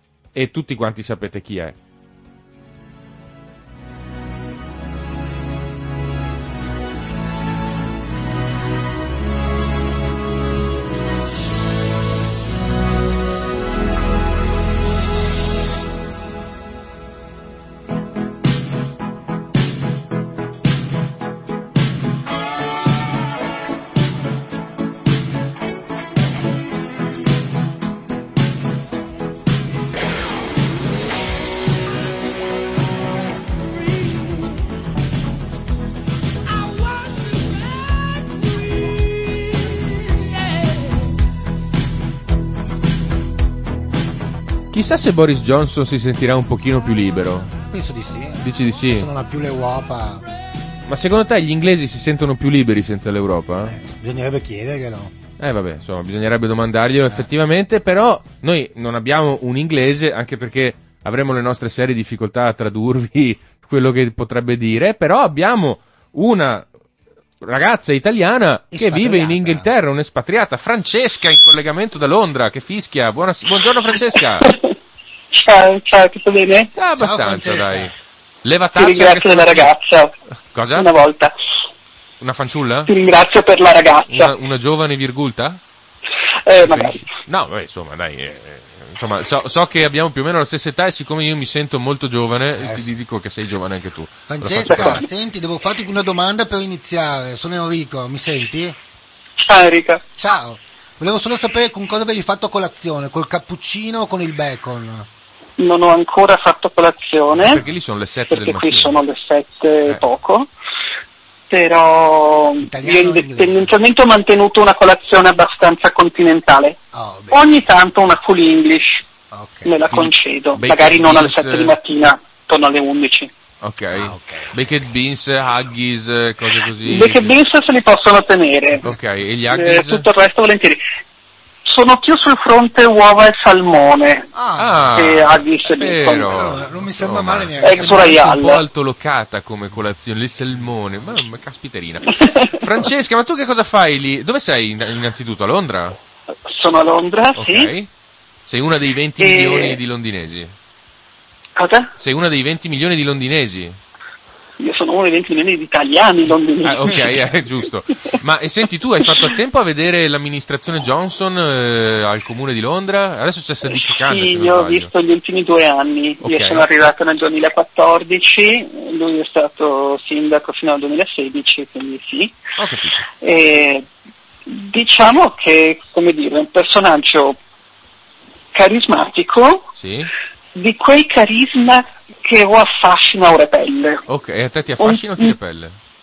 E tutti quanti sapete chi è. Chissà se Boris Johnson si sentirà un pochino più libero. Penso di sì. Dici di sì? Se non ha più l'Europa, Ma secondo te gli inglesi si sentono più liberi senza l'Europa? eh, bisognerebbe chiederglielo. Eh vabbè, insomma, bisognerebbe domandarglielo effettivamente, però noi non abbiamo un inglese, anche perché avremo le nostre serie difficoltà a tradurvi quello che potrebbe dire, però abbiamo una ragazza italiana che vive in. Inghilterra, un'espatriata, Francesca in collegamento da Londra, che fischia. Buona- buongiorno Francesca. Ciao, ciao, tutto bene? Ah, abbastanza, Francesca. dai. Ti Levataccia ringrazio della ragazza, Cosa? una volta. Una fanciulla? Ti ringrazio per la ragazza. Una, una giovane virgulta? Eh, magari. No, beh, insomma, dai. eh, insomma, so, so che abbiamo più o meno la stessa età e siccome io mi sento molto giovane, Eh, ti sì. dico che sei giovane anche tu. Francesca, senti, devo farti una domanda per iniziare. Sono Enrico, mi senti? Ciao Enrica. Ciao. Volevo solo sapere con cosa avevi fatto colazione, col cappuccino o con il bacon? Non ho ancora fatto colazione, Perché lì sono le 7 del perché qui sono le sette Eh. e poco. Però Italiano io indipendentemente ho mantenuto una colazione abbastanza continentale. Oh, beh, Ogni tanto una full English ok. me la Quindi concedo, bacon magari non alle beans, 7 di mattina, intorno alle 11. Ok. Ah, ok. Baked beans, huggies, eh, cose così. I baked beans se li possono tenere, Ok, e gli Eh, huggies? tutto il resto volentieri. Sono più sul fronte uova e salmone. Ah, che haggis e bacon. vero. No, non mi sembra male neanche. Royale. un po' altolocata come colazione, il salmone, ma, ma caspiterina. Francesca, ma tu che cosa fai lì? Dove sei in- innanzitutto? A Londra? Sono a Londra, Ok. sì. Sei una dei 20 E- milioni di londinesi. Cosa? Sei una dei 20 milioni di londinesi. Io sono uno dei 20 milioni di italiani londinesi. Ah, ok, eh, giusto. Ma e senti, tu hai fatto a tempo a vedere l'amministrazione Johnson eh, al comune di Londra? Adesso c'è Sadiq Khan, se Sì, io ho visto gli ultimi due anni. Ok. Io sono arrivato nel 2014, lui è stato sindaco fino al 2016, quindi sì. Ho capito. E diciamo che, come dire, è un personaggio carismatico, Sì? Di quei carisma che o affascina o repelle. Ok, e a te ti affascina o ti repelle?